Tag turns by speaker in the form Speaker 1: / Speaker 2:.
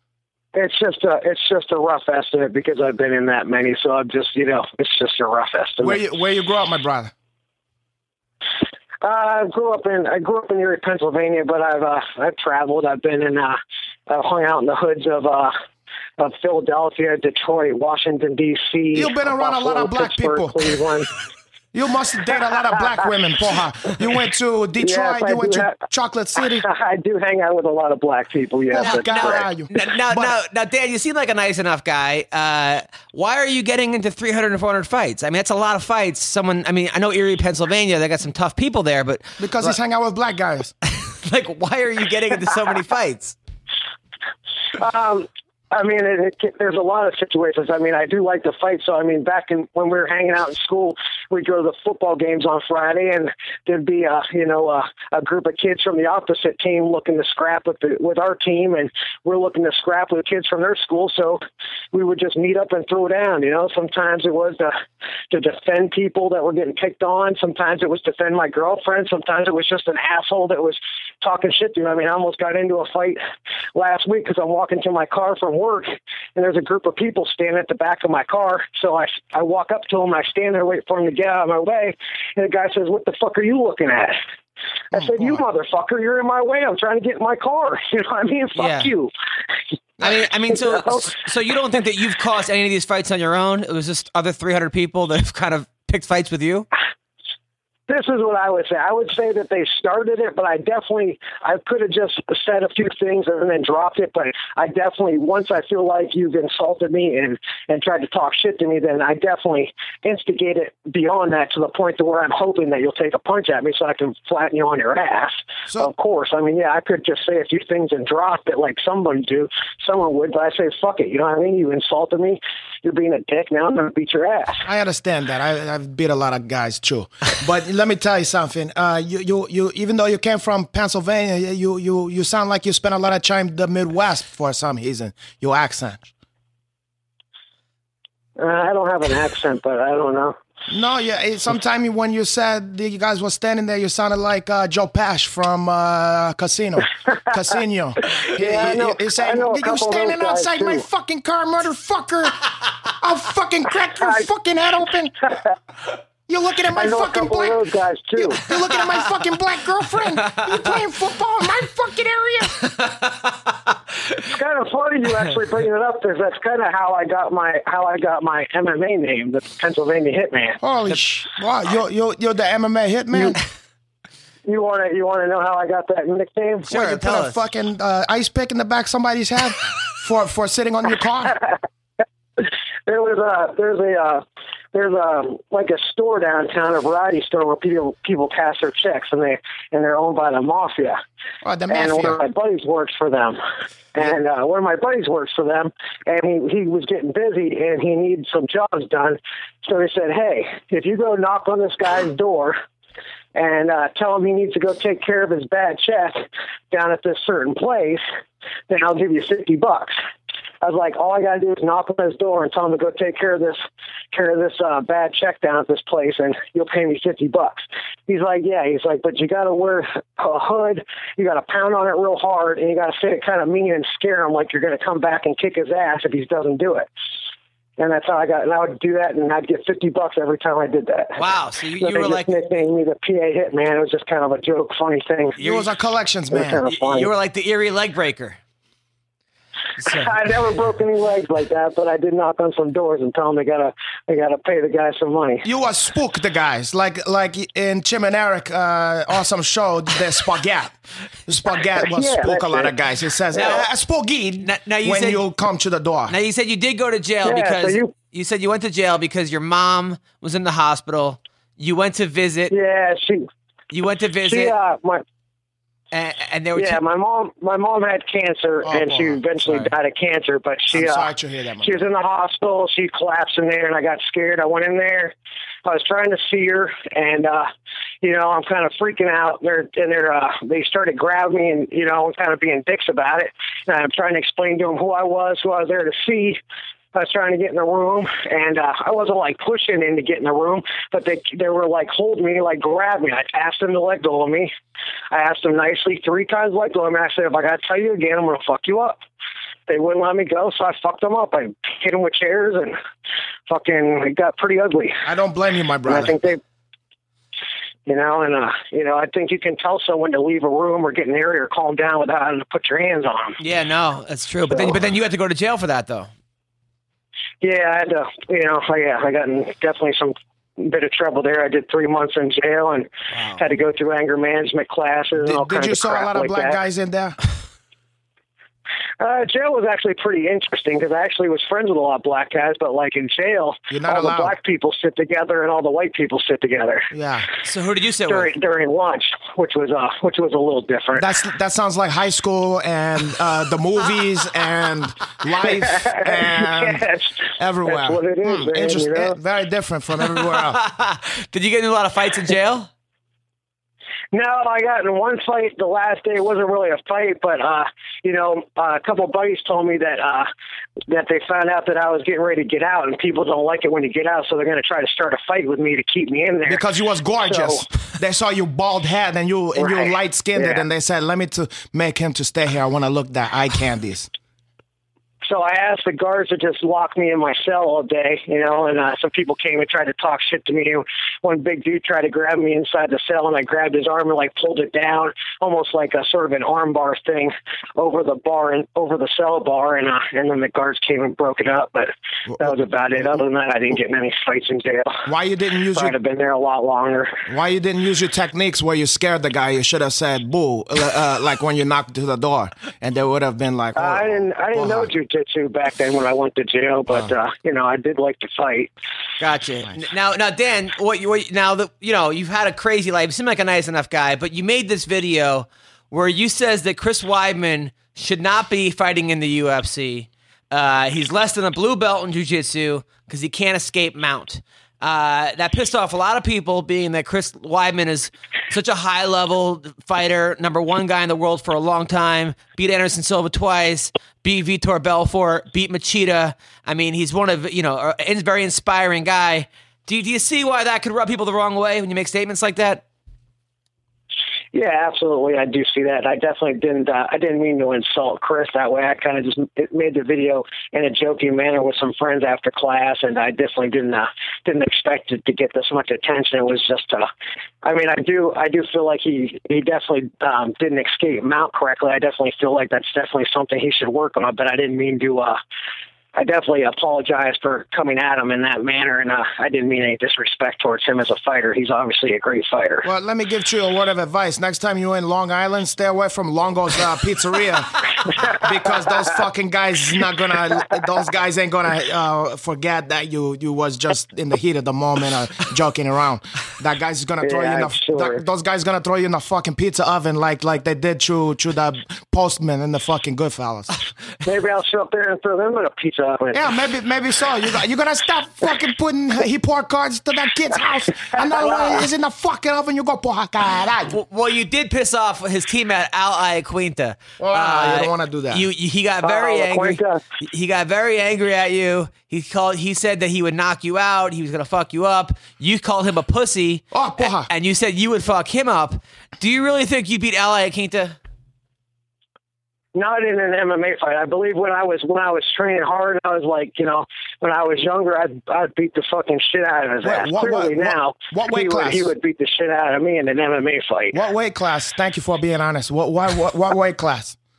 Speaker 1: It's just a it's just a rough estimate because I've been in that many, so I'm just you know it's just a rough estimate.
Speaker 2: Where you where you grew up, my brother?
Speaker 1: Uh, I grew up in I grew up in Erie, Pennsylvania, but I've uh, I've traveled. I've been in uh, I've hung out in the hoods of uh, of Philadelphia, Detroit, Washington D.C.
Speaker 2: You've been around a lot of
Speaker 1: Buffalo,
Speaker 2: black
Speaker 1: Pittsburgh,
Speaker 2: people.
Speaker 1: Cleveland.
Speaker 2: You must date a lot of black women, Poha. You went to Detroit,
Speaker 1: Yes, I
Speaker 2: you went
Speaker 1: do
Speaker 2: to
Speaker 1: have-
Speaker 2: Chocolate City.
Speaker 1: I do hang out with a lot of black people. Yes,
Speaker 2: What
Speaker 1: that's
Speaker 2: guy
Speaker 1: correct.
Speaker 2: are Ah, you?
Speaker 3: Now, now,
Speaker 2: But-
Speaker 3: now, now, Dan, you seem like a nice enough guy. Uh, why are you getting into 300 and 400 fights? I mean, that's a lot of fights. Someone, I mean, I know Erie, Pennsylvania, they got some tough people there, but
Speaker 2: Because he's hanging out with black guys.
Speaker 3: like, why are you getting into so many fights?
Speaker 1: Um, I mean, it, it, can- there's a lot of situations. I mean, I do like to fight. So, I mean, back in when we were hanging out in school, we'd go to the football games on Friday, and there'd be a you know a, a group of kids from the opposite team looking to scrap with the, with our team, and we're looking to scrap with kids from their school. So, we would just meet up and throw down. You know, sometimes it was uh, to to defend people that were getting picked on. Sometimes it was defend my girlfriend. Sometimes it was just an asshole that was talking shit to me. I mean, I almost got into a fight last week because I'm walking to my car from work, and there's a group of people standing at the back of my car. So I I walk up to them, I stand there, wait for them to get out of my way, and the guy says, "What the fuck are you looking at?" I said, "You motherfucker, you're in my way. I'm trying to get in my car. You know, what I mean, fuck
Speaker 3: Yeah.
Speaker 1: you.
Speaker 3: I mean, I mean, so
Speaker 1: You know?
Speaker 3: so you don't think that you've caused any of these fights on your own? It was just other 300 people that have kind of picked fights with you.
Speaker 1: this is what I would say. I would say that they started it, but I definitely I could have just said a few things and then dropped it. But I definitely once I feel like you've insulted me and and tried to talk shit to me, then I definitely instigate it beyond that to the point to where I'm hoping that you'll take a punch at me so I can flatten you on your ass.
Speaker 2: So-
Speaker 1: of course, I mean yeah, I could just say a few things and drop it like somebody do, someone would. But I say fuck it, you know what I mean? You insulted me, you're being a dick. Now I'm gonna beat your ass.
Speaker 2: I understand that. I, I've beat a lot of guys too, but let me tell you something. Uh, you, you, you. Even though you came from Pennsylvania, you, you, you sound like you spent a lot of time in the Midwest for some reason. Your accent.
Speaker 1: Uh, I don't have an accent, but I don't know.
Speaker 2: No, yeah. Sometimes when you said that you guys were standing there, you sounded like uh, Joe Pash from uh, Casino. Casino.
Speaker 1: Yeah, I know-
Speaker 2: He's saying,
Speaker 1: I know a
Speaker 2: "You're
Speaker 1: couple of
Speaker 2: standing
Speaker 1: those guys,
Speaker 2: outside my
Speaker 1: too."
Speaker 2: fucking car, motherfucker! I'll fucking crack your fucking head open. You're looking at my
Speaker 1: I know a
Speaker 2: fucking
Speaker 1: couple
Speaker 2: black.
Speaker 1: of those guys too.
Speaker 2: You're looking at my fucking black girlfriend. You playing football in my fucking area?
Speaker 1: It's kind of funny you actually bringing it up because that's kind of how I got my how I got my MMA name, the Pennsylvania Hitman.
Speaker 2: Holy sh! Wow, you're you're you're the MMA hitman.
Speaker 1: You want to you want to know how I got that nickname?
Speaker 2: Where
Speaker 3: Sure,
Speaker 2: you put
Speaker 3: tell
Speaker 2: a
Speaker 3: us.
Speaker 2: fucking uh, ice pick in the back of somebody's head for for sitting on your car.
Speaker 1: There was a there's a uh, there's a like a store downtown, a variety store where people people cash their checks and they and they're owned by the mafia.
Speaker 2: Oh, the
Speaker 1: and one of
Speaker 2: mafia.
Speaker 1: my buddies works for them. And uh, one of my buddies works for them, and he, he was getting busy and he needed some jobs done. So he said, Hey, if you go knock on this guy's door and uh, tell him he needs to go take care of his bad check down at this certain place, then I'll give you 50 bucks. I was like, all I gotta do is knock on his door and tell him to go take care of this, care of this uh, bad check down at this place, and you'll pay me fifty bucks. He's like, yeah. He's like, but you gotta wear a hood, you gotta pound on it real hard, and you gotta say it kind of mean and scare him like you're gonna come back and kick his ass if he doesn't do it. And that's how I got. And I would do that, and I'd get fifty bucks every time I did that.
Speaker 3: Wow, so you-
Speaker 1: So
Speaker 3: you
Speaker 1: they
Speaker 3: were
Speaker 1: just
Speaker 3: like-
Speaker 1: nicknamed me the PA Hitman. It was just kind of a joke, funny thing.
Speaker 2: He was a collections
Speaker 1: It was kind
Speaker 2: man.
Speaker 1: of funny.
Speaker 3: You were like the eerie leg breaker. So-
Speaker 1: I never broke any legs like that, but I did knock on some doors and tell them they gotta they gotta pay the guy some money.
Speaker 2: You were spook the guys like like in Jim and Eric uh, awesome show the spaghetti. Spaghetti was
Speaker 1: Yeah,
Speaker 2: spook a
Speaker 1: that's
Speaker 2: lot
Speaker 1: it.
Speaker 2: of guys. He says,
Speaker 3: Now-
Speaker 2: "Uh, I spook it
Speaker 3: Now- now you
Speaker 2: when
Speaker 3: said-
Speaker 2: you come to the door."
Speaker 3: Now you said you did go to jail
Speaker 1: Yeah, so
Speaker 3: because you,
Speaker 1: you-
Speaker 3: said you went to jail because your mom was in the hospital. You went to visit.
Speaker 1: Yeah, she
Speaker 3: You went to visit,
Speaker 1: she uh my
Speaker 3: and, and there were
Speaker 1: yeah
Speaker 3: two,
Speaker 1: my mom my mom had cancer
Speaker 2: Oh,
Speaker 1: and she
Speaker 2: boy.
Speaker 1: eventually
Speaker 2: Sorry.
Speaker 1: died of cancer, but she
Speaker 2: I'm
Speaker 1: uh,
Speaker 2: sorry to hear that, my
Speaker 1: she was in the hospital. She collapsed in there, and I got scared. I went in there. I was trying to see her, and uh, you know I'm kind of freaking out. They're and they're uh, they started grabbing me, and you know I'm kind of being dicks about it. And I'm trying to explain to them who I was, who I was there to see. I was trying to get in the room, and uh, I wasn't like pushing in to get in the room, but they they were like holding me, like grab me. I asked them to let go of me. I asked them nicely three times, let go of me. I said, if I got to tell you again, I'm gonna fuck you up they wouldn't let me go, so I fucked them up. I hit them with chairs and fucking it got pretty ugly.
Speaker 2: I don't blame you, my
Speaker 1: And I
Speaker 2: brother.
Speaker 1: think they, you know, and uh, you know, I think you can tell someone to leave a room or get in an area or calm down without having to put your hands on them.
Speaker 3: Yeah, no, that's true. But then, but then you had to go to jail for that, though.
Speaker 1: Yeah, I had to, you know, I- yeah, I got in definitely some bit of trouble there. I did three months in jail and had to go through anger management classes and all
Speaker 2: Did, did
Speaker 1: kinds
Speaker 2: you
Speaker 1: of
Speaker 2: saw
Speaker 1: crap
Speaker 2: a lot of
Speaker 1: like
Speaker 2: black
Speaker 1: that.
Speaker 2: guys in there?
Speaker 1: Uh, jail was actually pretty interesting because I actually was friends with a lot of black guys, but like in jail,
Speaker 2: You're not
Speaker 1: all
Speaker 2: allowed.
Speaker 1: the black people sit together and all the white people sit together
Speaker 2: Yeah,
Speaker 3: So who did you sit with?
Speaker 1: during during lunch, which was uh, which was a little different.
Speaker 2: that's that sounds like high school and uh, the movies and life and
Speaker 1: Yes.
Speaker 2: everywhere.
Speaker 1: That's what it is,
Speaker 2: Hmm,
Speaker 1: man, you
Speaker 2: interest-
Speaker 1: know?
Speaker 2: Very different from everywhere else.
Speaker 3: Did you get into a lot of fights in jail?
Speaker 1: No, I got in one fight the last day. It wasn't really a fight, but uh, you know, uh, a couple buddies told me that uh, that they found out that I was getting ready to get out, and people don't like it when you get out, so they're going to try to start a fight with me to keep me in there.
Speaker 2: because you was gorgeous. they saw you bald head and you and
Speaker 1: Right.
Speaker 2: you light skinned,
Speaker 1: Yeah.
Speaker 2: and they said, "Let me to make him to stay here. I want to look that eye candies."
Speaker 1: So I asked the guards to just lock me in my cell all day, you know, and uh, some people came and tried to talk shit to me. One big dude tried to grab me inside the cell, and I grabbed his arm and like pulled it down, almost like a sort of an arm bar thing over the bar and over the cell bar, and uh, and then the guards came and broke it up. But that was about it. Other than that, I didn't get many fights in jail.
Speaker 2: Why you didn't use
Speaker 1: I'd
Speaker 2: your
Speaker 1: have been there a lot longer.
Speaker 2: Why you didn't use your techniques where you scared the guy? You should have said "boo," uh, uh, like when you knocked to the door, and they would have been like, oh,
Speaker 1: I didn't. I didn't know jujitsu back then when I went to jail, but uh, you know, I did like to fight.
Speaker 3: Gotcha. N- Now, now, Dan, what you what, now that you know you've had a crazy life. You seem like a nice enough guy, but you made this video where you says that Chris Weidman should not be fighting in the UFC. Uh, he's less than a blue belt in jiu-jitsu because he can't escape mount. Uh, that pissed off a lot of people, being that Chris Weidman is such a high level fighter, number one guy in the world for a long time, beat Anderson Silva twice, beat Vitor Belfort, beat Machida. I mean, he's one of, you know, a a very inspiring guy. Do you, do you see why that could rub people the wrong way when you make statements like that?
Speaker 1: Yeah, absolutely. I do see that. I definitely didn't. Uh, I didn't mean to insult Chris that way. I kind of just it made the video in a joking manner with some friends after class, and I definitely didn't uh, didn't expect it to get this much attention. It was just. Uh, I mean, I do. I do feel like he he definitely um, didn't escape Mount correctly. I definitely feel like that's definitely something he should work on. But I didn't mean to. Uh, I definitely apologize for coming at him in that manner, and uh, I didn't mean any disrespect towards him as a fighter. He's obviously a great fighter.
Speaker 2: Well, let me give you a word of advice. Next time you're in Long Island, stay away from Longo's uh, pizzeria because those fucking guys is not gonna. Those guys ain't gonna uh, forget that you you was just in the heat of the moment or joking around. That guy's is gonna throw
Speaker 1: Yeah,
Speaker 2: you in
Speaker 1: I'm
Speaker 2: the.
Speaker 1: sure.
Speaker 2: that- those guys gonna throw you in the fucking pizza oven like like they did to to the postman in the fucking Goodfellas.
Speaker 1: Maybe I'll show up there and throw them in a pizza oven.
Speaker 2: Yeah, maybe maybe so. You got, you're gonna stop fucking putting report cards to that kid's house. Another one is in the fucking oven. You go por caralho.
Speaker 3: Well, well, you did piss off his teammate Al Iaquinta. Uh,
Speaker 2: Ah, you don't wanna do that.
Speaker 3: You, you- he got very
Speaker 1: Oh,
Speaker 3: angry.
Speaker 1: Iaquinta.
Speaker 3: He got very angry at you. He called. He said that he would knock you out. He was gonna fuck you up. You called him a pussy.
Speaker 2: Oh, porra.
Speaker 3: And you said you would fuck him up. Do you really think you beat Al Iaquinta?
Speaker 1: Not in an MMA fight. I believe when I was when I was training hard, I was like, you know, when I was younger, I'd I'd beat the fucking shit out of his
Speaker 2: Wait,
Speaker 1: ass.
Speaker 2: what-
Speaker 1: Clearly
Speaker 2: what-
Speaker 1: now,
Speaker 2: what- what weight
Speaker 1: he,
Speaker 2: class?
Speaker 1: Would, he would beat the shit out of me in an MMA fight.
Speaker 2: What weight class? Thank you for being honest. What what what, what weight class?